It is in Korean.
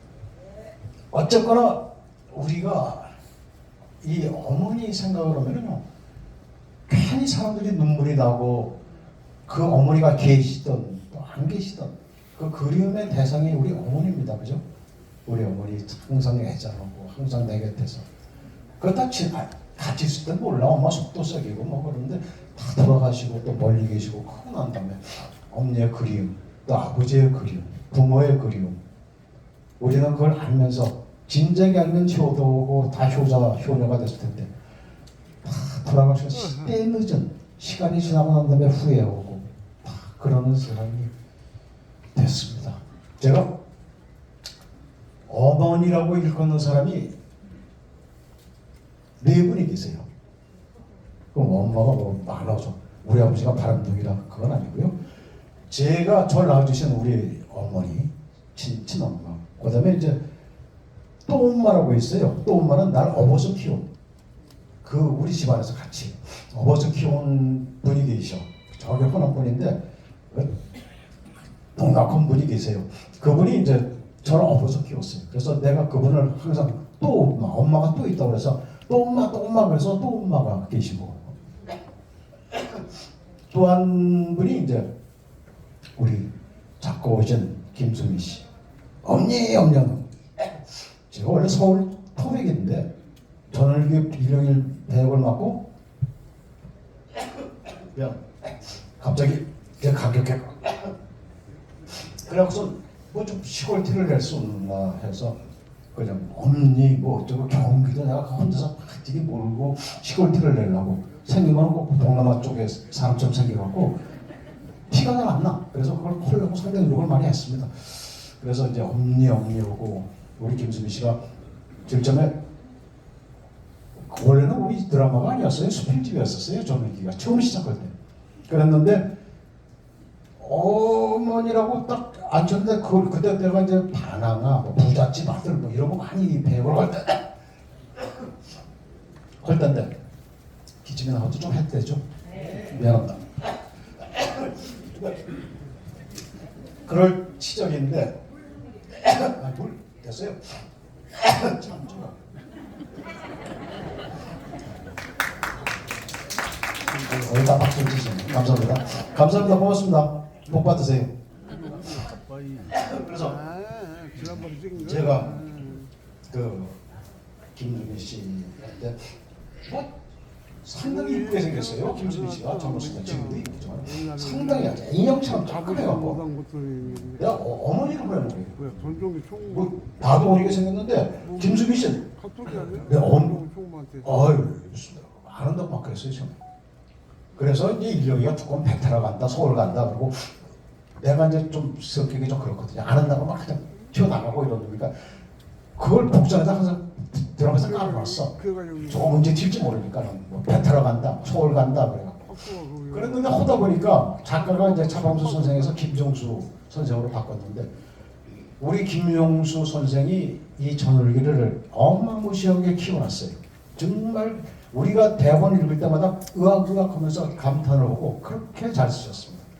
어쨌거나 우리가 이 어머니 생각을 하면요 괜히 사람들이 눈물이 나고 그 어머니가 계시던 또 안 계시던 그 그리움의 대상이 우리 어머니입니다. 그죠? 우리 어머니 항상 애잔하고 항상 내 곁에서 그다 지, 아, 같이 있을 땐 몰라 엄마 속도 썩이고 뭐 그런데 다 돌아가시고 또 멀리 계시고 크고 난 다음에 어머니의 그리움 또 아버지의 그리움 부모의 그리움 우리는 그걸 알면서 진작에 알면 효도고 다 효자 효녀가 됐을 텐데 다 돌아가시고 시대 늦은 시간이 지나고 난 다음에 후회하고 다 그러는 사람이 됐습니다. 제가 어머니라고 일컫는 사람이 네 분이 계세요. 그럼 엄마가 뭐 많아서 우리 아버지가 바람둥이라 그건 아니고요. 제가 저를 낳아주신 우리 어머니, 친, 친엄마. 그 다음에 이제 또 엄마라고 있어요. 또 엄마는 날 업어서 키운. 그 우리 집안에서 같이 업어서 키운 분이 계셔. 저기 혼한 분인데 동갑한 분이 계세요. 그분이 이제 저를 업어서 키웠어요. 그래서 내가 그분을 항상 또 엄마, 엄마가 또 있다고 그래서 또 엄마, 또 엄마 그래서 또 엄마가 계시고 또 한 분이 이제 우리 작고 오신 김수미 씨. 엄니, 엄녀는 제가 원래 서울 토백인데 전월교 일용일 대역을 맡고 그냥 갑자기 제가 가격해 그래갖고서 뭐 좀 시골 티를 낼 수 없나 해서 그냥 엄니 뭐 어쩌고 경기도 내가 혼자서 되게 모르고 시골 티를 내려고 거는 꼭 동남아 쪽에 사람처럼 생겨갖고 티가 잘 안 나. 그래서 그걸 콜려고 상당히 노력을 많이 했습니다. 그래서 이제 엄니 엄니 오고 우리 김수미 씨가 질점에 원래는 우리 드라마가 아니었어요. 수필집이었었어요. 전원기가 처음 시작할 때. 그랬는데 어머니라고 딱 앉혔는데 그 그때 내가 이제 반항아, 뭐 부잣집 아들 뭐 이런 거 많이 배우러 갈 때. 할 때인데 기침이 나와도 좀 했대죠. 미안합니다. 그럴 시절인데 아, 물 됐어요. 참 좋아. 어디다 박수 주시네. 감사합니다. 감사합니다. 고맙습니다. 복 받으세요. 그래서 아. 제가 그 김수미 씨한테 뭐 상당히 이쁘게 생겼어요. 김수미 씨가 젊었을 때 지금도 이쁘지만 상당히 아주 인형처럼 목소리. 내가 어, 어머니를 보내는 거예요. 뭐 나도 어리게 생겼는데 김수미 씨는 전종이 총무한테. 아유 한다고 막 그랬어요 처음에. 그래서 이제 일령이가 두건 배타러 간다 서울 간다 그러고 내가 이제 좀 성격이 좀 그렇거든요. 안 한다고 막 그냥 튀어나가고 이러니까 그걸 복장에다 항상 들어가서 까먹었어. 그래가지고. 저 언제 튈지 모르니까 뭐 배타러 간다 서울 간다 그래갖고 거기. 그랬는데 하다 보니까 작가가 이제 차범수 선생에서 김종수 선생으로 바꿨는데 우리 김용수 선생이 이 전월기를 어마무시하게 키워놨어요. 정말 우리가 대본 읽을 때마다 의학의학 하면서 감탄을 하고 그렇게 잘 쓰셨습니다.